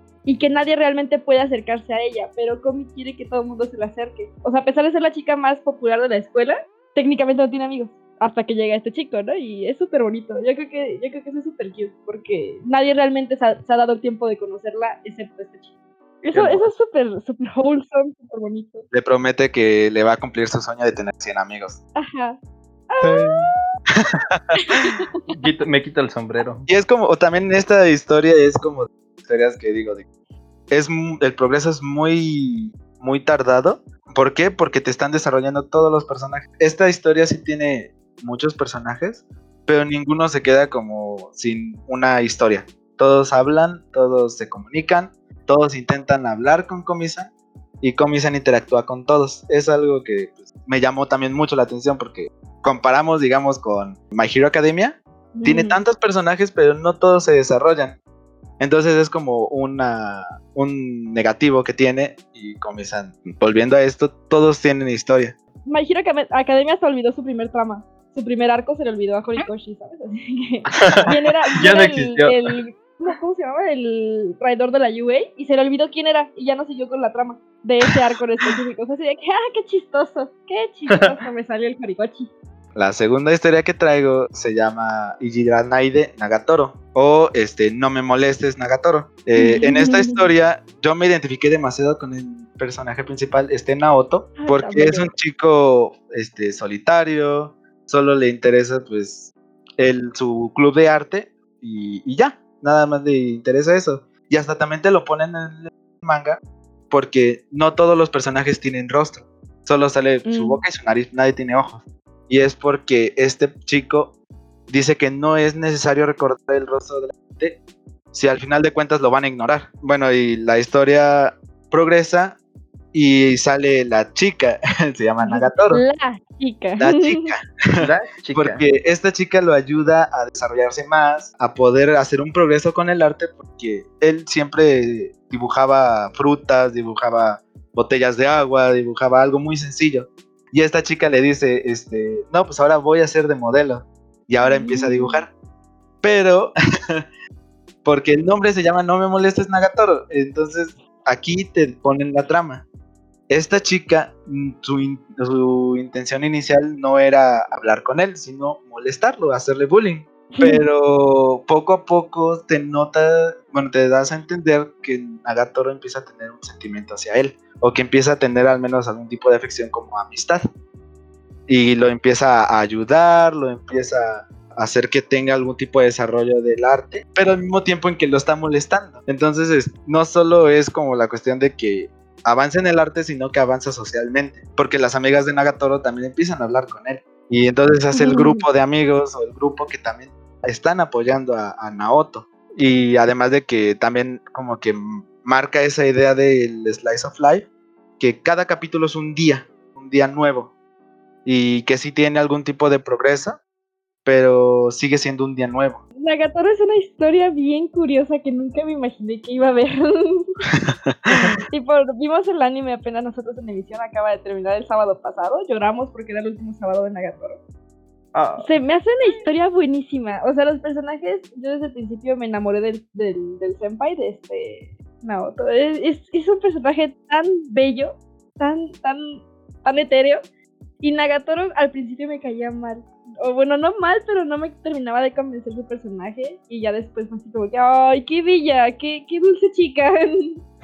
y que nadie realmente puede acercarse a ella, pero Comi quiere que todo el mundo se le acerque. O sea, a pesar de ser la chica más popular de la escuela, técnicamente no tiene amigos hasta que llega este chico, ¿no? Y es súper bonito. Yo creo que yo creo que eso es súper cute porque nadie realmente se ha, dado tiempo de conocerla excepto este chico. Eso, eso es súper super wholesome, súper bonito. Le promete que le va a cumplir su sueño de tener 100 amigos. Ajá. me quita el sombrero. Y es como, o también esta historia es como historias que digo, es, el progreso es muy, muy tardado. ¿Por qué? Porque te están desarrollando todos los personajes. Esta historia sí tiene muchos personajes, pero ninguno se queda como sin una historia. Todos hablan, todos se comunican, todos intentan hablar con Comisan y Comisan interactúa con todos. Es algo que pues, me llamó también mucho la atención porque comparamos, digamos, con My Hero Academia. Tiene tantos personajes, pero no todos se desarrollan. Entonces es como una, un negativo que tiene y comienzan, volviendo a esto, todos tienen historia. My Hero Academia se olvidó su primer trama. Su primer arco se le olvidó a Horikoshi, ¿sabes? Así que, ¿quién era, ya no existió. El, ¿Cómo se llama? El traidor de la UA. Y se le olvidó quién era y ya no siguió con la trama de ese arco en específico. O sea, así de que, ah, qué chistoso, qué chistoso me salió el Horikoshi. La segunda historia que traigo se llama Ijiranaide Nagatoro o este No me molestes Nagatoro. Eh, en esta historia yo me identifiqué demasiado con el personaje principal, este Naoto, Ay, porque es un chico este, solitario, solo le interesa pues el, su club de arte y, y ya, nada más le interesa eso. Y hasta también te lo ponen en el manga porque no todos los personajes tienen rostro, solo sale su Mm. boca y su nariz, nadie tiene ojos. Y es porque este chico dice que no es necesario recordar el rostro de la gente si al final de cuentas lo van a ignorar. Bueno, y la historia progresa y sale la chica, se llama Nagatoro, La chica. la chica, La chica. porque esta chica lo ayuda a desarrollarse más, a poder hacer un progreso con el arte, porque él siempre dibujaba frutas, dibujaba botellas de agua, dibujaba algo muy sencillo. Y esta chica le dice, este, no, pues ahora voy a ser de modelo. Y ahora empieza a Mm. dibujar. Pero, porque el nombre se llama No me molestes Nagatoro. Entonces, aquí te ponen la trama. Esta chica, mm, su, in- su intención inicial no era hablar con él, sino molestarlo, hacerle bullying. Pero poco a poco te nota, bueno, te das a entender que Nagatoro empieza a tener un sentimiento hacia él, o que empieza a tener al menos algún tipo de afección como amistad. Y lo empieza a ayudar, lo empieza a hacer que tenga algún tipo de desarrollo del arte, pero al mismo tiempo en que lo está molestando. Entonces, es- no solo es como la cuestión de que avanza en el arte, sino que avanza socialmente, porque las amigas de Nagatoro también empiezan a hablar con él. Y entonces hace el grupo de amigos o el grupo que también están apoyando a, a Naoto. Y además de que también como que marca esa idea del slice of life, que cada capítulo es un día, un día nuevo. Y que sí tiene algún tipo de progreso, pero sigue siendo un día nuevo. Nagatoro es una historia bien curiosa que nunca me imaginé que iba a ver. y por, vimos el anime apenas nosotros en emisión, acaba de terminar el sábado pasado. Lloramos porque era el último sábado de Nagatoro. Ah, Se me hace una historia buenísima. O sea, los personajes, yo desde el principio me enamoré del, del, del senpai, de este Naoto. Es, es, es un personaje tan bello, tan, tan, tan etéreo. Y Nagatoro al principio me caía mal. O bueno, no mal, pero no me terminaba de convencer su personaje. Y ya después fue así como que, ¡ay, qué bella! ¡Qué, qué dulce chica!